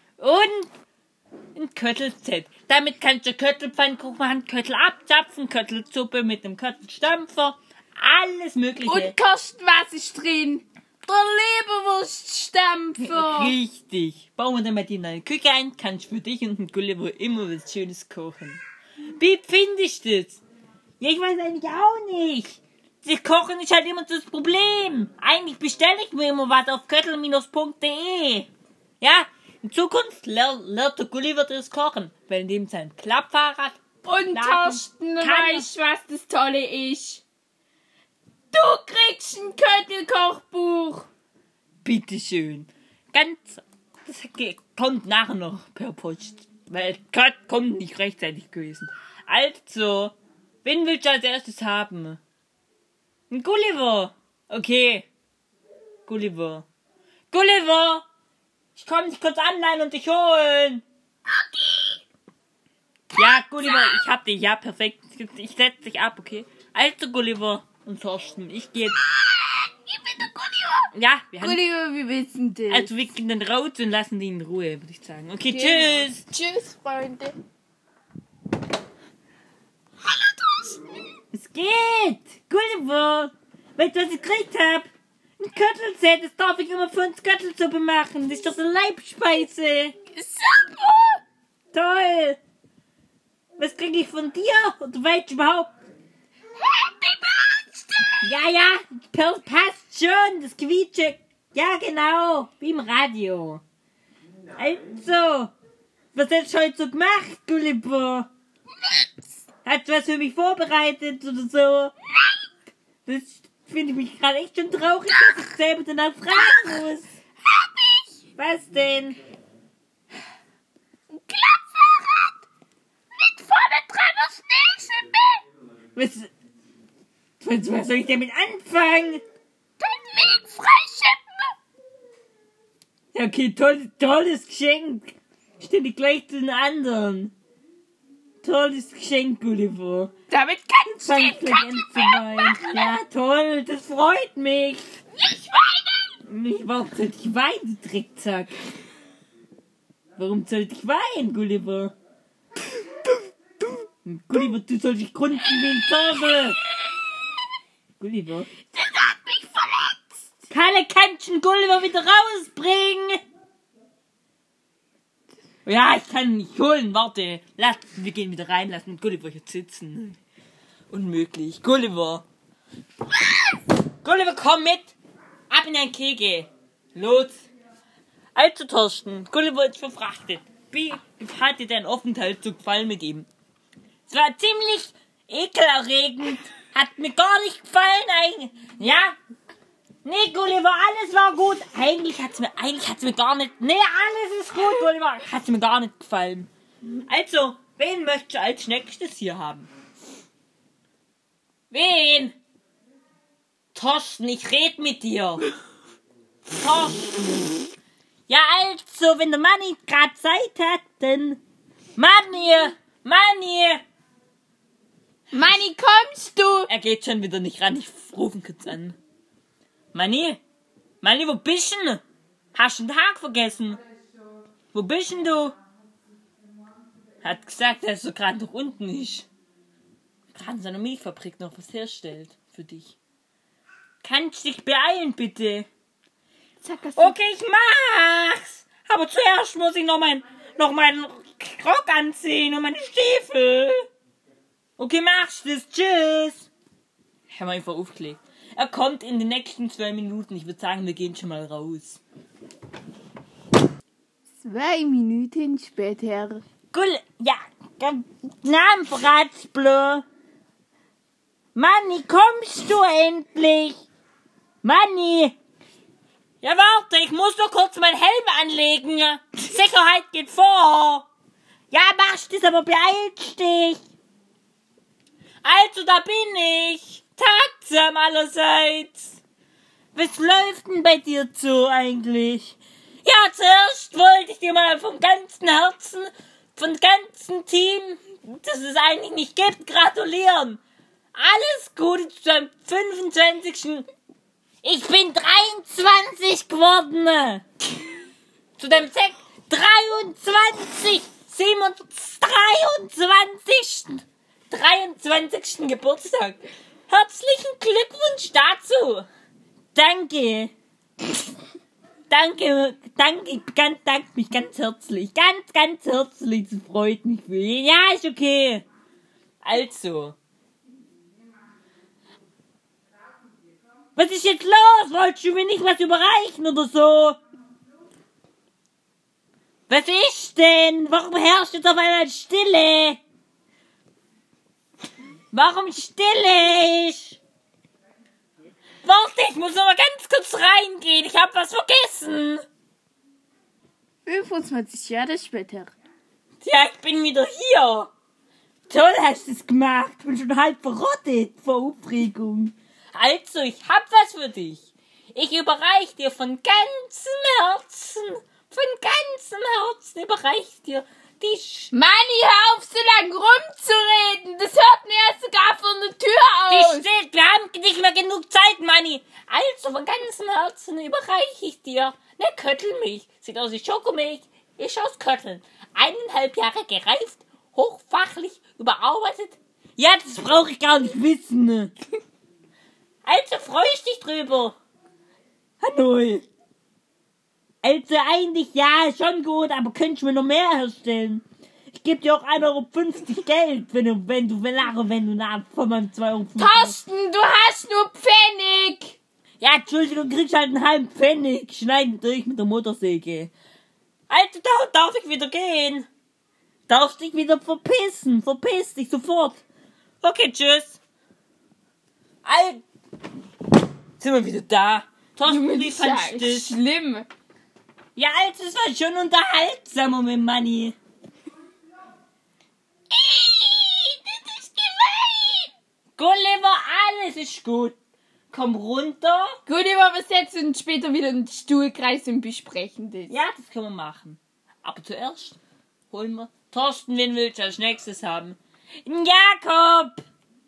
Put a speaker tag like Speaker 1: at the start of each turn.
Speaker 1: Und ein Köttelset. Damit kannst du Köttelpfannkuchen machen, Köttel abzapfen, Köttelsuppe mit einem Köttelstampfer. Alles Mögliche.
Speaker 2: Und kosten, was ist drin? Der Leberwurststampfer.
Speaker 1: Richtig. Bauen wir dann mal die neue Küche ein, kannst für dich und den Gulliver immer was Schönes kochen. Wie finde ich das? Ja, ich weiß eigentlich auch nicht. Das Kochen ist halt immer das Problem. Eigentlich bestelle ich mir immer was auf köttel-punkt.de. Ja, in Zukunft ler- lernt der Gulliver das Kochen, weil neben seinem Klappfahrrad
Speaker 2: Und Thorsten
Speaker 1: Kann-
Speaker 2: weiß, was das Tolle ist. Du kriegst ein Köttelkochbuch.
Speaker 1: Bitteschön. Ganz. Das ge- kommt nachher noch per Post. Weil Gott kommt nicht rechtzeitig gewesen. Also, wen willst du als erstes haben? Ein Gulliver. Okay. Gulliver. Gulliver! Ich komm dich kurz anleihen und dich holen. Okay. Ja, Gulliver, ich hab dich. Ja, perfekt. Ich setz dich ab, okay? Also, Gulliver und Thorsten, ich geh jetzt
Speaker 2: Ah, Ich bin der Gulliver.
Speaker 1: Ja, wir haben
Speaker 2: Entschuldigung, wir wissen das.
Speaker 1: also wir kriegen den Rot und lassen die in Ruhe, würde ich sagen. Okay,
Speaker 2: Genau.
Speaker 1: tschüss.
Speaker 2: Tschüss, Freunde.
Speaker 1: Es geht. Gulliver. Weißt du, was ich gekriegt hab? Ein Köttelset. Das darf ich immer für uns Köttelsuppe machen. Das ist doch so eine Leibspeise.
Speaker 2: Super!
Speaker 1: Toll. Was krieg ich von dir? Und weißt du überhaupt?
Speaker 2: Happy Birthday!
Speaker 1: Ja, ja. Pel- Passt schon. Das Quietsche. Ja, genau. Wie im Radio. Also. Was hast du heute so gemacht, Gulliver? Hast du was für mich vorbereitet oder so? Das finde ich mich gerade echt schon traurig, dass ich selber danach fragen muss. Was denn?
Speaker 2: Klappfahrrad! Mit vorne dran das Schneeschimmel!
Speaker 1: Was, was, was soll ich damit anfangen?
Speaker 2: Den Weg freischippen!
Speaker 1: Ja, okay, toll, tolles Geschenk. Stell dich gleich zu den anderen. Tolles Geschenk, Gulliver.
Speaker 2: Damit kannst du
Speaker 1: Fang ich
Speaker 2: den
Speaker 1: gleich an zu
Speaker 2: Katzenfilm
Speaker 1: weinen.
Speaker 2: machen!
Speaker 1: Ja, toll, das freut mich.
Speaker 2: Nicht weinen!
Speaker 1: Ich, warum sollte ich weinen, Dreckzack? Warum sollte ich weinen, Gulliver? Gulliver, du sollst dich gründen wie ein Zorbe! Gulliver.
Speaker 2: Das hat mich verletzt!
Speaker 1: Kalle Kantchen Gulliver wieder rausbringen! Ja, ich kann ihn nicht holen, warte. Lass, wir gehen wieder rein, lassen Gulliver jetzt sitzen. Unmöglich. Gulliver! Gulliver, komm mit! Ab in dein Kegel! Los! Also, Thorsten, Gulliver ist verfrachtet. Wie hat dir dein Aufenthalt so gefallen mit ihm? Es war ziemlich ekelerregend. Hat mir gar nicht gefallen eigentlich. Ja, Nee, Gulliver, alles war gut. Eigentlich hat's mir, eigentlich hat's mir gar nicht. Nee, alles ist gut, Gulliver. Hat's mir gar nicht gefallen. Also, wen möchtest du als nächstes hier haben? Wen? Thorsten, ich red mit dir. Thorsten. Ja, also, wenn der Manni grad Zeit hat, dann. Manni! Manni!
Speaker 2: Manni, kommst du?
Speaker 1: Er geht schon wieder nicht ran. Ich rufe ihn kurz an. Manni? Manni, wo bist denn? Hast den Tag vergessen? Wo bist denn du? Hat gesagt, dass du gerade noch unten ist. Gerade in seiner Milchfabrik noch was herstellt für dich. Kannst dich beeilen, bitte.
Speaker 2: Sag das
Speaker 1: Okay, ich mach's. Aber zuerst muss ich noch mein, noch meinen Rock anziehen und meine Stiefel. Okay, mach's das. Tschüss. Ich hab einfach aufgelegt. Er kommt in den nächsten zwei Minuten. Ich würde sagen, wir gehen schon mal raus.
Speaker 2: Zwei Minuten später.
Speaker 1: Gull, ja, Ge- Namen verrat's bloß. Manni, kommst du endlich? Manni! Ja, warte, ich muss nur kurz meinen Helm anlegen. Sicherheit geht vor. Ja, machst es, aber beeilst dich. Also, da bin ich. Tagsam allerseits. Was läuft denn bei dir zu eigentlich? Ja, zuerst wollte ich dir mal vom ganzen Herzen, vom ganzen Team, das es eigentlich nicht gibt, gratulieren. Alles Gute zu deinem 25. Ich bin 23 geworden. Zu deinem Sek 23, 27, 23. 23. Geburtstag. Herzlichen Glückwunsch dazu. Danke. Danke, danke, ganz, danke mich ganz herzlich. Ganz, ganz herzlich. Das freut mich für jeden. Ja, ist okay. Also. Was ist jetzt los? Wolltest du mir nicht was überreichen oder so? Was ist denn? Warum herrscht jetzt auf einmal Stille? Warum Stille ist? Warte, ich muss noch mal ganz kurz reingehen. Ich hab was vergessen.
Speaker 2: 25 Jahre später.
Speaker 1: Ja, ich bin wieder hier. Toll hast du es gemacht. Bin schon halb verrottet vor Aufregung. Also, ich hab was für dich. Ich überreich dir von ganzem Herzen, von ganzem Herzen überreich dir Tisch.
Speaker 2: Manni, hör auf, so lange rumzureden. Das hört mir ja sogar von der Tür aus.
Speaker 1: Tisch steht, wir haben nicht mehr genug Zeit, Manni. Also, von ganzem Herzen überreiche ich dir eine Köttelmilch. Sieht aus wie Schokomilch, ist aus Kötteln. Eineinhalb Jahre gereift, hochfachlich überarbeitet. Ja, das brauche ich gar nicht wissen. Also freust dich drüber. Hanoi. Also eigentlich ja, schon gut, aber könntest du mir noch mehr herstellen? Ich gebe dir auch 1,50 Euro Geld, wenn du, wenn du nachher, wenn du nach von meinem 2,50 Euro.
Speaker 2: Thorsten, du hast nur Pfennig.
Speaker 1: Ja, Entschuldigung, kriegst halt einen halben Pfennig. Schneiden durch mit der Motorsäge. Also da darf ich wieder gehen. Darfst dich wieder verpissen. Verpiss dich sofort. Okay, tschüss. Al Sind wir wieder da? Thorsten, wie
Speaker 2: ist ja
Speaker 1: fandst du das?
Speaker 2: schlimm.
Speaker 1: Ja, also es war schon unterhaltsamer mit Manni.
Speaker 2: Das ist gemein.
Speaker 1: Gulliver, alles ist gut. Komm runter.
Speaker 2: Gut, aber wir setzen uns später wieder in den Stuhlkreis und besprechen das.
Speaker 1: Ja, das können wir machen. Aber zuerst holen wir Thorsten, wen willst du als nächstes haben? Ein Jakob!